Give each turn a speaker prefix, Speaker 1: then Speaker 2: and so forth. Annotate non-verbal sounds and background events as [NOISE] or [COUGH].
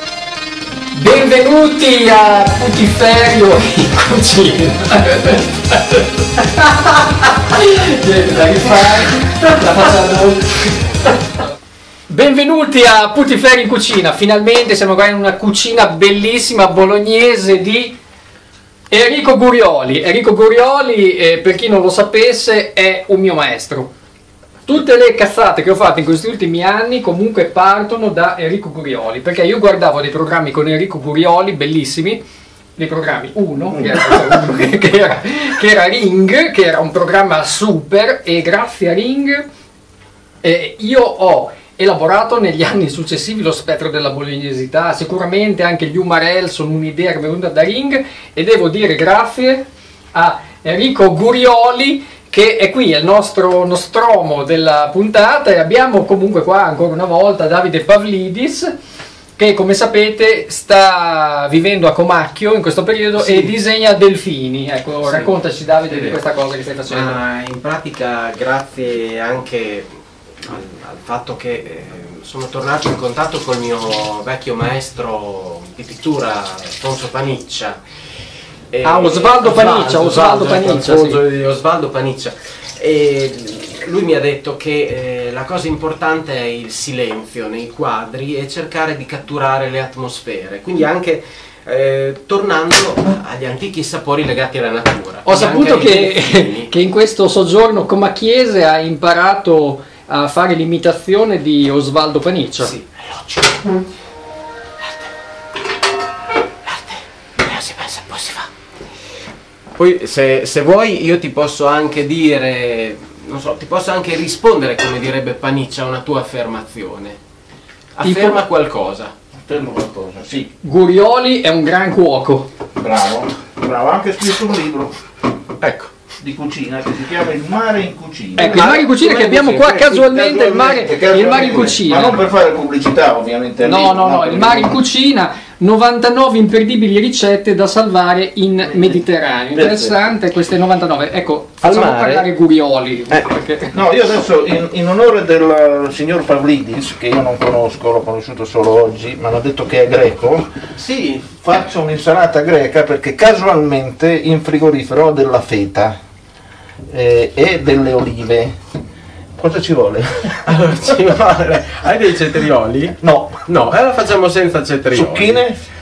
Speaker 1: Benvenuti a Putiferio in cucina. [LAUGHS] Niente da rifare, la facciamo. Benvenuti a Putiferio in cucina, finalmente siamo qua in una cucina bellissima bolognese di Enrico Gurioli. Enrico Gurioli, eh, per chi non lo sapesse, è un mio maestro. Tutte le cazzate che ho fatto in questi ultimi anni comunque partono da Enrico Gurioli, perché io guardavo dei programmi con Enrico Gurioli, bellissimi, dei programmi, uno, che era, [LAUGHS] uno, che era- che era Ring, che era un programma super, e grazie a Ring eh, io ho elaborato negli anni successivi lo spettro della bolognesità, sicuramente anche gli Umarell sono un'idea che è venuta da Ring e devo dire grazie a Enrico Gurioli che è qui, è il nostro nostromo della puntata e abbiamo comunque qua ancora una volta Davide Pavlidis che come sapete sta vivendo a Comacchio in questo periodo
Speaker 2: Sì.
Speaker 1: e disegna delfini. Ecco,
Speaker 2: Sì.
Speaker 1: raccontaci Davide
Speaker 2: Sì.
Speaker 1: di questa cosa che stai facendo.
Speaker 2: Ma in pratica grazie anche al, al fatto che eh, sono tornato in contatto col mio vecchio maestro di pittura, Alfonso Paniccia. E-
Speaker 1: Ah, Osvaldo Paniccia, Osvaldo
Speaker 2: eh,
Speaker 1: Paniccia,
Speaker 2: Alfonso di Osvaldo Paniccia. E lui mi ha detto che eh, la cosa importante è il silenzio nei quadri e cercare di catturare le atmosfere, quindi anche eh, tornando agli antichi sapori legati alla natura.
Speaker 1: Ho
Speaker 2: Quindi
Speaker 1: saputo
Speaker 2: anche
Speaker 1: [LAUGHS]
Speaker 2: ai
Speaker 1: che,
Speaker 2: delfini.
Speaker 1: che in questo soggiorno Comacchiese ha imparato a fare l'imitazione di Osvaldo Paniccia.
Speaker 2: Sì, è logico. L'arte. L'arte. Prima si pensa, poi si fa. Poi se, se vuoi io ti posso anche dire, non so, ti posso anche rispondere come direbbe Paniccia a una tua affermazione.
Speaker 1: Tipo?
Speaker 2: Afferma qualcosa.
Speaker 3: Fermo qualcosa, sì,
Speaker 1: Gurioli è un gran cuoco.
Speaker 3: bravo, bravo, ha anche scritto un libro
Speaker 2: Ecco.
Speaker 3: di cucina che si chiama Il mare in cucina. Eh,
Speaker 1: Ecco, il mare in cucina che abbiamo qua casualmente, il mare, il mare in
Speaker 3: Ma non
Speaker 1: cucina.
Speaker 3: per fare pubblicità ovviamente. al
Speaker 1: No,
Speaker 3: libro,
Speaker 1: no, no,
Speaker 3: per-
Speaker 1: il mare in cucina, 99 imperdibili ricette da salvare in Mediterraneo. Interessante queste 99. Ecco, facciamo
Speaker 2: mare?
Speaker 1: parlare Gurioli.
Speaker 2: Eh.
Speaker 1: perché-
Speaker 3: No, io adesso in, in onore del eh, signor Pavlidis, che io non conosco, l'ho conosciuto solo oggi, ma hanno detto che è greco,
Speaker 2: Sì.
Speaker 3: faccio un'insalata greca perché casualmente in frigorifero ho della feta eh, e delle olive. Cosa ci vuole? [LAUGHS]
Speaker 2: Allora, ci vuole- Hai dei cetrioli?
Speaker 3: No,
Speaker 2: No, allora facciamo senza cetrioli.
Speaker 3: zucchine?